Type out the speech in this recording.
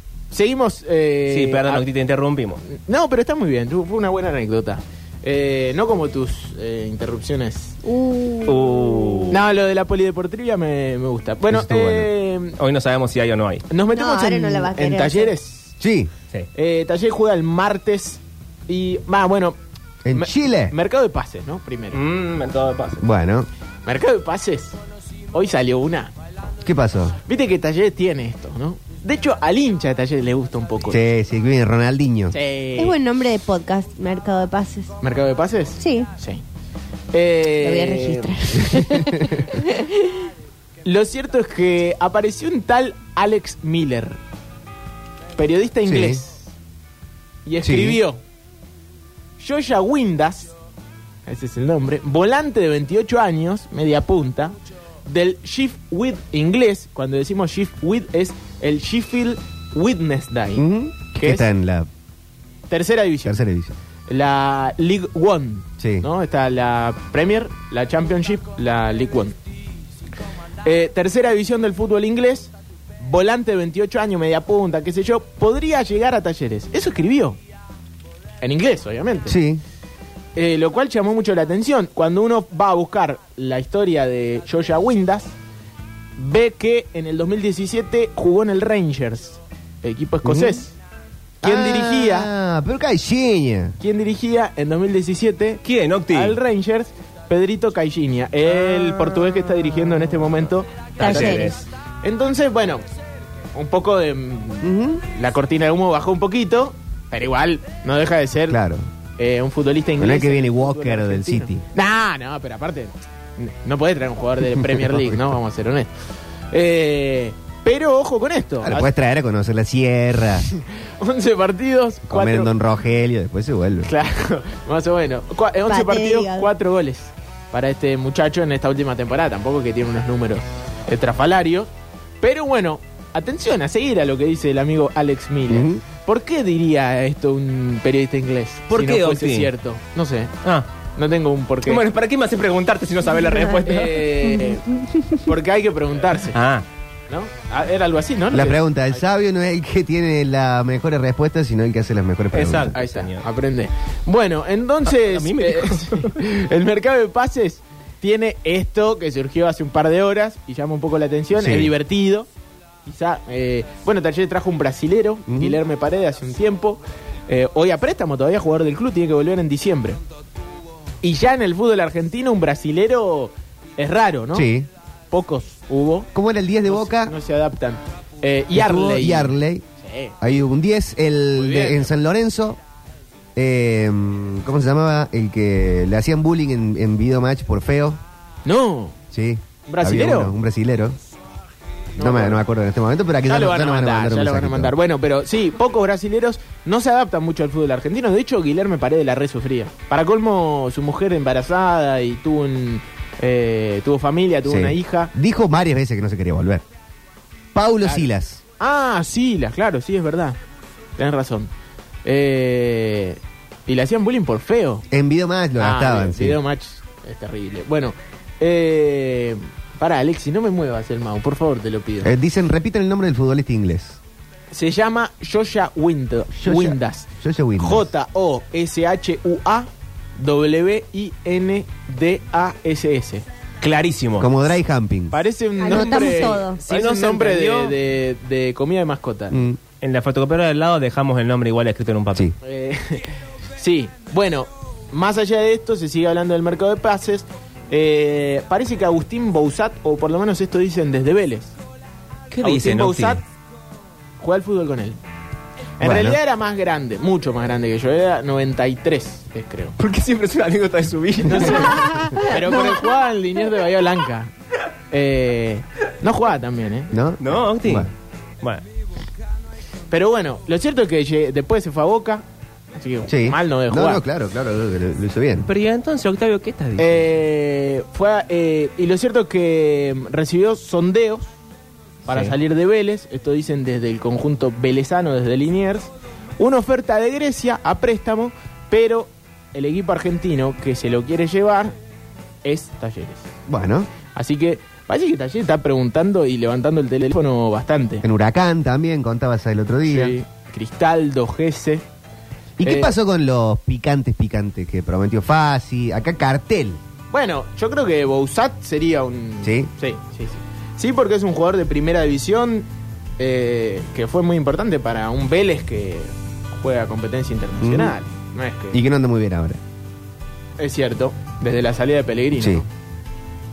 seguimos. eh, Sí, perdón, a- Octi, te interrumpimos. No, pero está muy bien. tu- Fue una buena anécdota. Eh, no como tus eh, interrupciones. Uh, Uh. No, lo de la polideportiva me, me gusta. Bueno, Eso estuvo eh, Hoy no sabemos si hay o no hay. nos metemos No, ahora en, no la vas a en querer talleres. Sí, Sí. Eh, taller juega el martes y... Va, bueno. en me- Chile. Mercado de pases, ¿no? Primero. Mmm, en todo pasa. Bueno, Mercado de pases. Hoy salió una. ¿qué pasó? Viste que Talleres tiene esto, ¿no? De hecho, al hincha de Talleres le gusta un poco. Sí, sí, viene Ronaldinho. Sí. es buen nombre de podcast, Mercado de Pases. ¿Mercado de pases? Sí. Sí. Eh, Lo voy a registrar. Lo cierto es que apareció un tal Alex Miller, periodista inglés, y escribió: Joya Windas, ese es el nombre, volante de 28 años, media punta, del Shift With inglés. Cuando decimos Shift With es el Sheffield Wednesday, Ujú. ¿Qué Que es? está en la tercera división. tercera división. la League One. Sí. ¿no? Está la Premier, la Championship, la League One. Eh, tercera división del fútbol inglés, volante de 28 años, media punta, qué sé yo, podría llegar a talleres. Eso escribió. En inglés, obviamente. Sí, Eh, lo cual llamó mucho la atención. Cuando uno va a buscar la historia de Joya Windas, ve que en el 2017 jugó en el Rangers, equipo escocés. ¿Quién Ah, dirigía? pero Caixinha. ¿Quién dirigía en 2017 ¿Quién, Octi? al Rangers? Pedrito Caixinha, Ah. el portugués que está dirigiendo en este momento Talleres. Entonces, bueno, un poco de. La cortina de humo bajó un poquito, pero igual no deja de ser Claro. eh, un futbolista No inglés. es que viene en el fútbol Walker del argentino. City. No, no, pero aparte, n- no puede traer un jugador de Premier League, ¿no? Vamos a ser honestos. Eh, pero ojo con esto: Claro, puedes traer a conocer la sierra, 11 partidos, comer en 4 Don Rogelio, después se vuelve. Claro, más o menos. Cua- eh, 11 Patea, partidos, digamos. 4 goles para este muchacho en esta última temporada. Tampoco que tiene unos números de trafalario. Pero bueno, atención a seguir a lo que dice el amigo Alex Miller. Ujú. ¿Por qué diría esto un periodista inglés? ¿Por si qué, no fuese Octi? cierto. No sé, Ah. no tengo un porqué. Bueno, ¿para qué me hace preguntarte si no sabes la respuesta? Eh, porque hay que preguntarse, Ah. ¿no? Ah, Era algo así, ¿no? La pregunta, el sabio no es el que tiene las mejores respuestas, sino el que hace las mejores preguntas. Exacto. Ahí está, Señor. aprende. Bueno, entonces, A- a mí me dijo. eh, el mercado de pases tiene esto que surgió hace un par de horas y llama un poco la atención, Sí. es divertido. Quizá, eh, bueno, Talleres trajo un brasilero, Ujú. Guilherme Paredes, hace un tiempo. Eh, hoy a préstamo, todavía jugador del club, tiene que volver en diciembre. Y ya en el fútbol argentino, un brasilero es raro, ¿no? Sí. Pocos hubo. ¿Cómo era el 10 de No se- Boca? No se, adaptan. Eh, Estuvo Yarley. Yarley. Sí. Ahí hubo un 10, Muy el de- bien. en San Lorenzo. Eh, ¿Cómo se llamaba? El que le hacían bullying en, en video match por feo. No. Sí. ¿Un brasilero? Había uno, un brasilero. No, No, me, no. no me acuerdo en este momento, pero aquí Ya lo van a mandar, ya un lo van a mensajito. mandar. Bueno, pero sí, pocos brasileros no se adaptan mucho al fútbol argentino. De hecho, Guillermo Paredes la re sufría. Para colmo, su mujer embarazada y tuvo un, eh, tuvo familia, tuvo Sí. una hija. Dijo varias veces que no se quería volver. Paulo Claro. Silas. Ah, sí, la, claro, sí, es verdad. Tenés razón. Eh, y le hacían bullying por feo. En video match lo Ah, gastaban, el sí. Video match es terrible. Bueno, eh, para Alexi, no me muevas el mouse, por favor, te lo pido. Eh, dicen, repiten el nombre del futbolista inglés. Se llama Joya Wind- Joshua- Windas. Joshua Windas. J-O-S-H-U-A W-I-N-D-A-S-S. Clarísimo. Como Dry Humping. Parece un Anotamos nombre, todo. parece Si no un se nombre de, entendió- de- de comida de mascota. Mm, En la fotocopiadora del lado dejamos el nombre igual escrito en un papel. sí. Eh, sí, bueno, más allá de esto, se sigue hablando del mercado de pases. Eh, parece que Agustín Bouzat, o por lo menos esto dicen desde Vélez, ¿Qué Agustín dicen, Octi? Bouzat juega al fútbol con él. En Bueno. realidad era más grande, mucho más grande que yo, era 93, es, creo. ¿Por qué siempre es una anécdota de su vida? No sé. Pero con el jugaba en Liniers de Bahía Blanca. Eh, no jugaba también, ¿eh? ¿No? No, Octi. Bueno. Bueno. Pero bueno, lo cierto es que lle- después se fue a Boca. Así que Sí. mal no debe No, jugar. no, claro, claro, lo, lo- lo hizo bien. Pero ¿y entonces, Octavio, ¿qué estás diciendo? Eh, fue a- eh, y lo cierto es que mm, recibió sondeos para Sí. salir de Vélez. Esto dicen desde el conjunto velezano, desde Liniers. Una oferta de Grecia a préstamo, pero el equipo argentino que se lo quiere llevar es Talleres. Bueno, Así que parece que Talleres está preguntando y levantando el teléfono bastante. en Huracán también, contabas el otro día. Sí. Cristaldo, Gese. ¿Y qué Eh, pasó con los picantes picantes que prometió Fasi? Acá cartel. Bueno, yo creo que Bouzat sería un... ¿Sí? Sí, sí, sí. Sí, porque es un jugador de primera división eh, que fue muy importante para un Vélez que juega competencia internacional. No es que... Y que no anda muy bien ahora. Es cierto, desde la salida de Pellegrini. Sí.